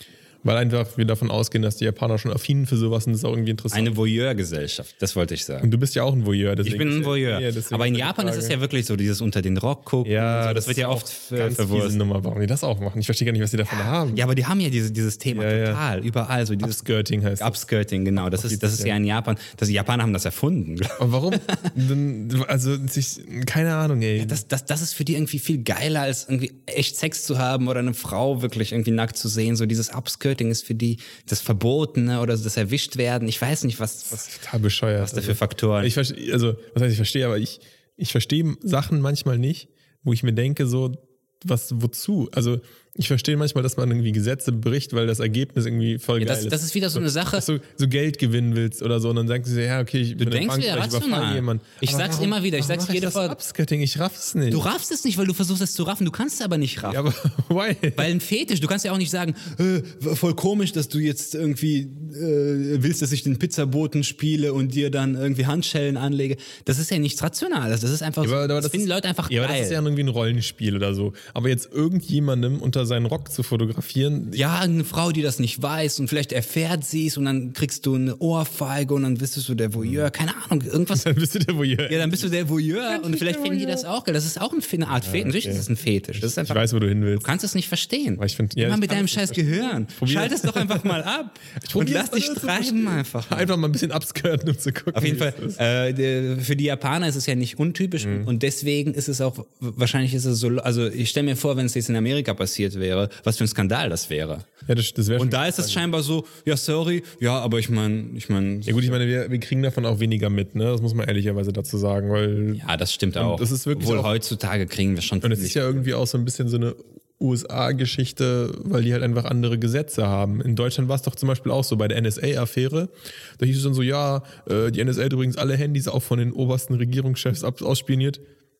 Weil einfach wir davon ausgehen, dass die Japaner schon affin für sowas sind, ist auch irgendwie interessant. Eine Voyeur-Gesellschaft, das wollte ich sagen. und du bist ja auch ein Voyeur. Deswegen Ich bin ein Voyeur. Ja, deswegen Aber in ist die Japan ist Frage- es ja wirklich so, dieses unter den Rock gucken. und Ja, so, das, wird ja oft ver- ganz fiese verwurstet. Nummer. Warum die das auch machen? Ich verstehe gar nicht, was die davon haben. Ja, aber die haben ja diese, dieses Thema Ja, ja. total, überall so dieses Skirting heißt. das. Upskirting, genau. Das ist, das ist ja in Japan. Das, die Japaner haben das erfunden. glaub ich. Aber warum? Dann- also sich, keine Ahnung, ey. Das, das, das ist für die irgendwie viel geiler, als irgendwie echt Sex zu haben oder eine Frau wirklich irgendwie nackt zu sehen. So dieses Upskirting ist für die das Verbotene oder das Erwischtwerden. Ich weiß nicht, was, was total bescheuert. Was da für Faktoren. Ich verstehe, also, was heißt, ich verstehe, aber ich, ich verstehe Sachen manchmal nicht, wo ich mir denke, so, was, wozu? Also, ich verstehe manchmal, dass man irgendwie Gesetze bricht, weil das Ergebnis irgendwie voll Ja, geil das, ist. das ist wieder so eine Sache. Dass du so Geld gewinnen willst oder so und dann sagst du dir, ja, okay, ich bin in denkst wieder Frankreich, ich rational. überfall jemanden. Ich Aber sag's immer wieder, ich warum sag's mach jede das Folge. Upskirting, ich raff's nicht. Du raffst es nicht, weil du versuchst es zu raffen. Du kannst es aber nicht raffen. ja, aber why? Weil ein Fetisch, du kannst ja auch nicht sagen, äh, voll komisch, dass du jetzt irgendwie äh, willst, dass ich den Pizzaboten spiele und dir dann irgendwie Handschellen anlege. Das ist ja nichts Rationales. Das ist einfach, Ja, aber- aber das, finden ist- Leute einfach ja, aber geil. das ist ja irgendwie ein Rollenspiel oder so. Aber jetzt irgendjemandem unter seinen Rock zu fotografieren, ja, eine Frau, die das nicht weiß und vielleicht erfährt sie es und dann kriegst du eine Ohrfeige und dann bist du so der Voyeur, Mhm. keine Ahnung, irgendwas. dann bist du der Voyeur. Ja, dann bist du der Voyeur und vielleicht finden die das auch geil. Das ist auch ein- eine Art Fetisch. Natürlich ist das ein Fetisch. Das ist ich einfach, weiß, wo du hin du willst. kannst es nicht verstehen. ich find- ja, Immer ich mit kann deinem es scheiß Gehirn. Probier- Schalt es doch einfach mal ab und probier's lass dich mal zu treiben einfach. mal. Einfach mal ein bisschen abskirten, um zu gucken. Auf jeden wie Fall, es ist. Mhm. äh, der- für die Japaner ist es ja nicht untypisch und deswegen ist es auch, wahrscheinlich ist es so, also ich stelle mir vor, wenn es jetzt in Amerika passiert wäre, was für ein Skandal das wäre. Ja, das, das wär Und da ist es scheinbar so, ja, sorry, ja, aber ich meine, ich meine, Also- ja gut, ich meine, wir, wir kriegen davon auch weniger mit, ne? Das muss man ehrlicherweise dazu sagen, weil ja, das stimmt auch. das ist wirklich Obwohl auch- heutzutage kriegen wir schon und es ist ja irgendwie auch so ein bisschen so eine USA-Geschichte, weil die halt einfach andere Gesetze haben. In Deutschland war es doch zum Beispiel auch so bei der NSA-Affäre. Da hieß es dann so, ja, äh, die NSA hat übrigens alle Handys auch von den obersten Regierungschefs ab- ausspioniert.